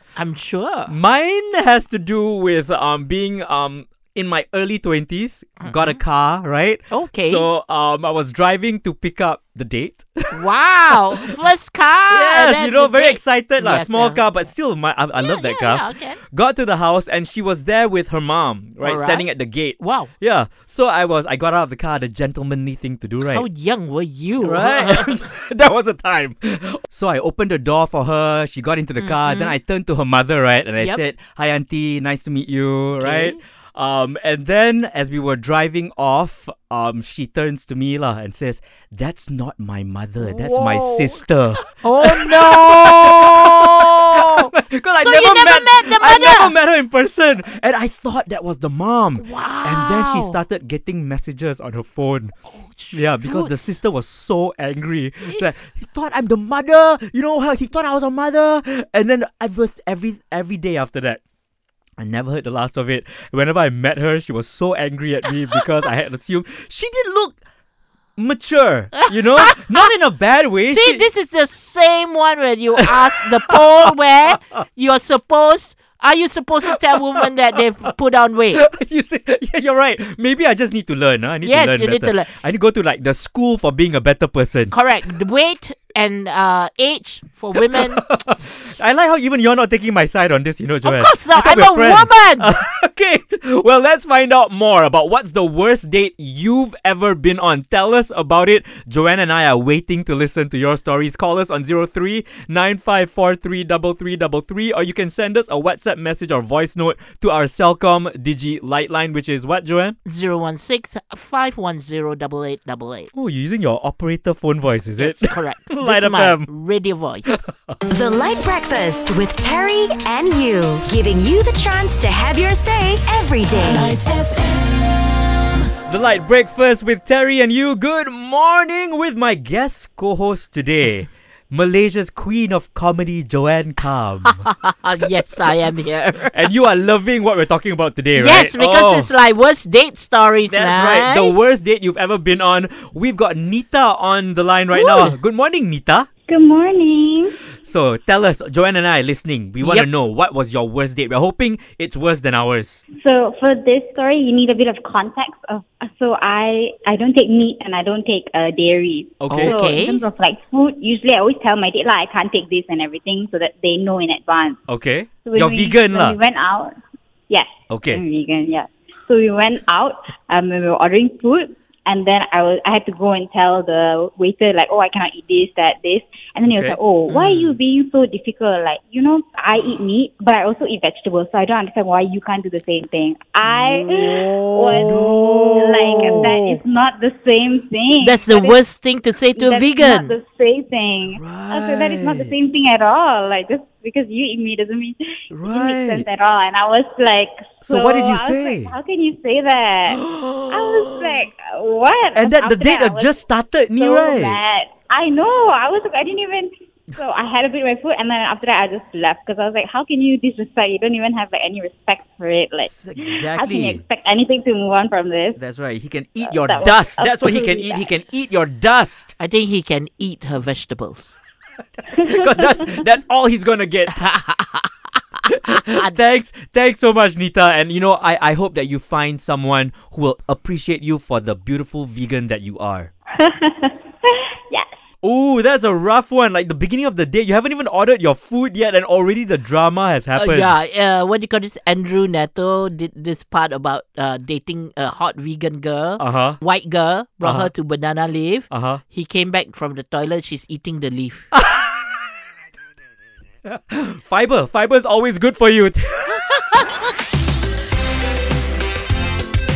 I'm sure. Mine has to do with um being um in my early 20s got a car, right? Mm-hmm. Okay. So um I was driving to pick up the date. Wow, first car. and yes, then you know, the very big- excited lah. Yes, Small yeah. car, but still my I, I love Yeah, that yeah, car. yeah, okay. Got to the house and she was there with her mom, right? Alright. Standing at the gate. Wow, Yeah. So I was I got out of the car, the gentlemanly thing to do, right? how young were you? Right? that was a time. So I opened the door for her. She got into the car. Then I turned to her mother, right? And I Mm, Yep. said, Hi, Auntie. Nice to meet you, right? Okay. Um, and then as we were driving off, um, she turns to me lah and says, That's not my mother. That's my Whoa. sister. oh no! Because I So you never, never met, met the I mother? never met her in person. And I thought that was the mom. wow. And then she started getting messages on her phone. Oh, Yeah, because the sister was so angry. Like, he thought I'm the mother. You know how he thought I was a mother. And then I was every every day after that. I never heard the last of it. Whenever I met her, she was so angry at me because I had assumed she did look mature. You know, not in a bad way. See, she, this is the same one where you ask the poll where you're supposed. Are you supposed to tell women that they've put on weight? you say, yeah, you're right. Maybe I just need to learn. Huh? I need Yes, to learn you better. need to learn. I need to go to like the school for being a better person. Correct. The weight and uh, age for women. Of I like how even you're not taking my side on this, you know, Joanne. course I not. thought we I'm were a friends. woman. okay, well, let's find out more about what's the worst date you've ever been on. Tell us about it. Joanne and I are waiting to listen to your stories. Call us on 03 9543 or you can send us a WhatsApp message or voice note to our Cellcom Digi Lightline, which is what, Joanne? 016 510 8888. Oh, you're using your operator phone voice, is it? Correct. This Light is my FM. radio voice. The Light Breakfast with Terry and you, giving you the chance to have your say every day. The Light Breakfast with Terry and you. Good morning with my guest co host today. Malaysia's queen of comedy, Joanne Kam. Ah, yes, I am here. and you are loving what we're talking about today, right? Yes, because Oh. it's like worst date stories, That's right. The worst date you've ever been on. We've got Nita on the line right now. Good morning, Nita. Good morning. So tell us, Joanne and I are listening. We want to Yep. know what was your worst date. We're hoping it's worse than ours. So for this story, you need a bit of context. Of, so I I don't take meat and I don't take uh, dairy. Okay. So Okay. in terms of like food, usually I always tell my date like I can't take this and everything so that they know in advance. Okay. So when You're we- vegan, when lah. We went out. Yes. Okay. I'm vegan. Yeah. So we went out. Um, and we were ordering food, and then I was I had to go and tell the waiter like, oh, I cannot eat this, that, this, and then he Okay. Mm. was like, oh, why are you being so difficult? Like, you know, I eat meat, but I also eat vegetables, so I don't understand why you can't do the same thing. I was like, that is not the same thing. That's the That is- worst thing to say to a that's vegan. Not the same thing. I said that is not the Right. same thing at all. Like just because you eat me doesn't mean it doesn't Right. make sense at all. And I was like, So what did you I was say? like, How can you say that? I was like, what? and that the After date I had was just started, ni so right? mad. I know. I was like, I didn't even. So I had a bit of my food, and then after that, I just left because I was like, how can you disrespect? You don't even have like any respect for it. Like, That's how can you Exactly. expect anything to move on from this? That's right. He can eat your Uh, that was dust. That's what he can absolutely eat. He can eat your dust I think he can eat her vegetables. because that's that's all he's gonna get. thanks, thanks so much, Nita. And you know, I I hope that you find someone who will appreciate you for the beautiful vegan that you are. Yes. Oh, that's a rough one. Like the beginning of the day, you haven't even ordered your food yet, and already the drama has Uh, happened. yeah, uh, what do you call this? Andrew Neto did this part about uh, dating a hot vegan girl, Uh huh. white girl, brought Uh-huh. her to banana leaf. Uh huh. He came back from the toilet, she's eating the leaf. Fiber. Fiber is always good for you.